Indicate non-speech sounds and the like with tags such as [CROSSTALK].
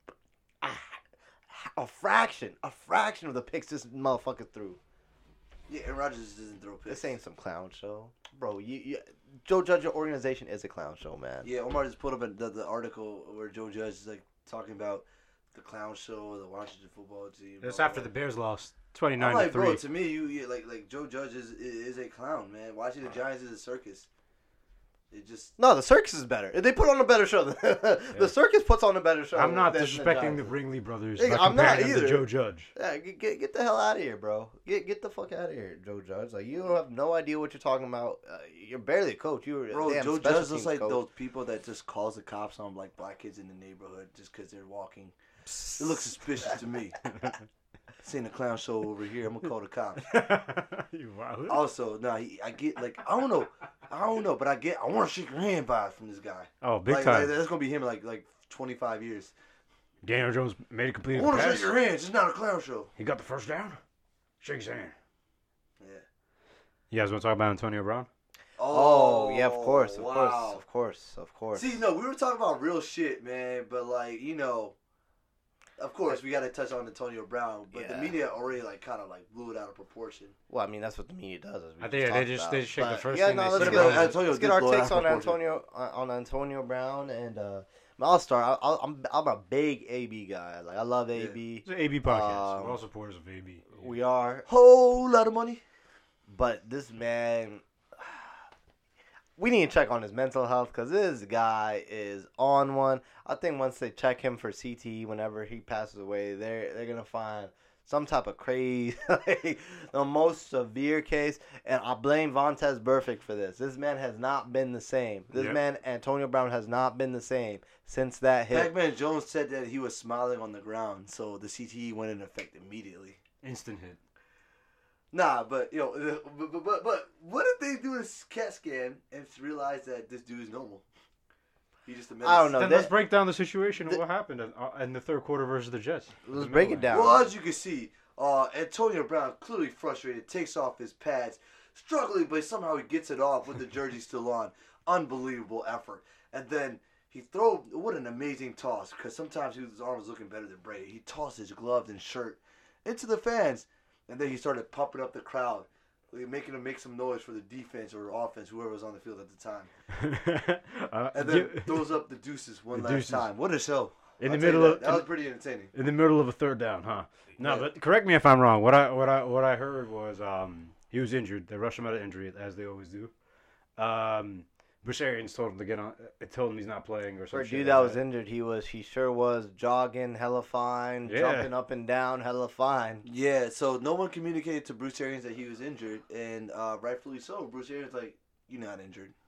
ah, a fraction, a fraction of the picks this motherfucker threw. Yeah, Aaron Rodgers just doesn't throw picks. This ain't some clown show, bro. You, you Joe Judge, your organization is a clown show, man. Yeah, Omar just pulled up a, the, the article where Joe Judge is like talking about the clown show, the Washington football team. That's blah, after blah, the blah. Bears lost I'm 29 like, to 3. bro, to me, you, you like like Joe Judge is is a clown, man. Watching the Giants is a circus. It just No, the circus is better. They put on a better show. [LAUGHS] the circus puts on a better show. I'm not than disrespecting the Giants. Bringley brothers Hey, by I'm not comparing them either. to Joe Judge. [LAUGHS] Yeah, get, get get the hell out of here, bro. Get get the fuck out of here, Joe Judge. Like you don't have no idea what you're talking about. Uh, you're barely a coach. You were a bro, damn Joe special Judge looks teams like coach. those people that just calls the cops on like black kids in the neighborhood just because they're walking. [LAUGHS] It looks suspicious to me. Seeing a clown show over here, I'm gonna call the cops. you wild. Also, no, he I get like I don't know, I don't know, but I get I want to shake your hand vibes from this guy. Oh, big like, time. like, that's gonna be him like like 25 years. Daniel Jones made a complete I want to shake pass. your hand. It's not a clown show. He got the first down. Shake his hand. Yeah. You guys want to talk about Antonio Brown? Oh, yeah, of course, of wow. course, of course, of course. See, no, we were talking about real shit, man. But like, you know, of course, we got to touch on Antonio Brown. But Yeah. the media already like kind of like blew it out of proportion. well, I mean that's what the media does. as we I think they talked just- about. they just shake the But, first yeah, thing no, they let's see. get, But our- Antonio let's did get our blow it out takes of on proportion. Antonio uh, on Antonio Brown and uh, I'll start. I- I'll, I'm I'm a big AB guy. Like I love AB. It's an AB podcast. Um, We're all supporters of AB. We are Whole lot of money. But this man, we need to check on his mental health because this guy is on one. I think once they check him for CTE, whenever he passes away, they're they're gonna find some type of crazy, [LAUGHS] like, the most severe case. And I blame Vontez Burfict for this. This man has not been the same. This Yep. man, Antonio Brown, has not been the same since that hit. Pac-Man Jones said that he was smiling on the ground, so the CTE went into effect immediately. Instant hit. Nah, but you know, [LAUGHS] but but, but, but what if they do a CAT scan and realize that this dude is normal? He just a menace. I don't know. Then that- let's break down the situation of the- what happened in, uh, in the third quarter versus the Jets. Let's The break it middle. down. Well, as you can see, uh, Antonio Brown clearly frustrated, takes off his pads, struggling, but somehow he gets it off with the jersey still on. Unbelievable effort. And then he throw what an amazing toss because sometimes his arm was looking better than Brady. He tossed his gloves and shirt into the fans, And then he started pumping up the crowd, like, making them make some noise for the defense or offense, whoever was on the field at the time. [LAUGHS] Uh, And then [LAUGHS] you- throws up the deuces one The last deuces. time. What a show! In the I'll tell you middle that. of- that was pretty entertaining. in the middle of a third down, huh? No, Yeah. but correct me if I'm wrong. What I what I what I heard was um he was injured. They rushed him out of injury as they always do. Um, Bruce told him to get on. uh, Told him he's not playing or For something. a dude that was injured, he was he sure was jogging hella fine, Yeah. jumping up and down hella fine. Yeah, so no one communicated to Bruce Arians that he was injured, and uh, rightfully so. Bruce Arians like, you're not injured.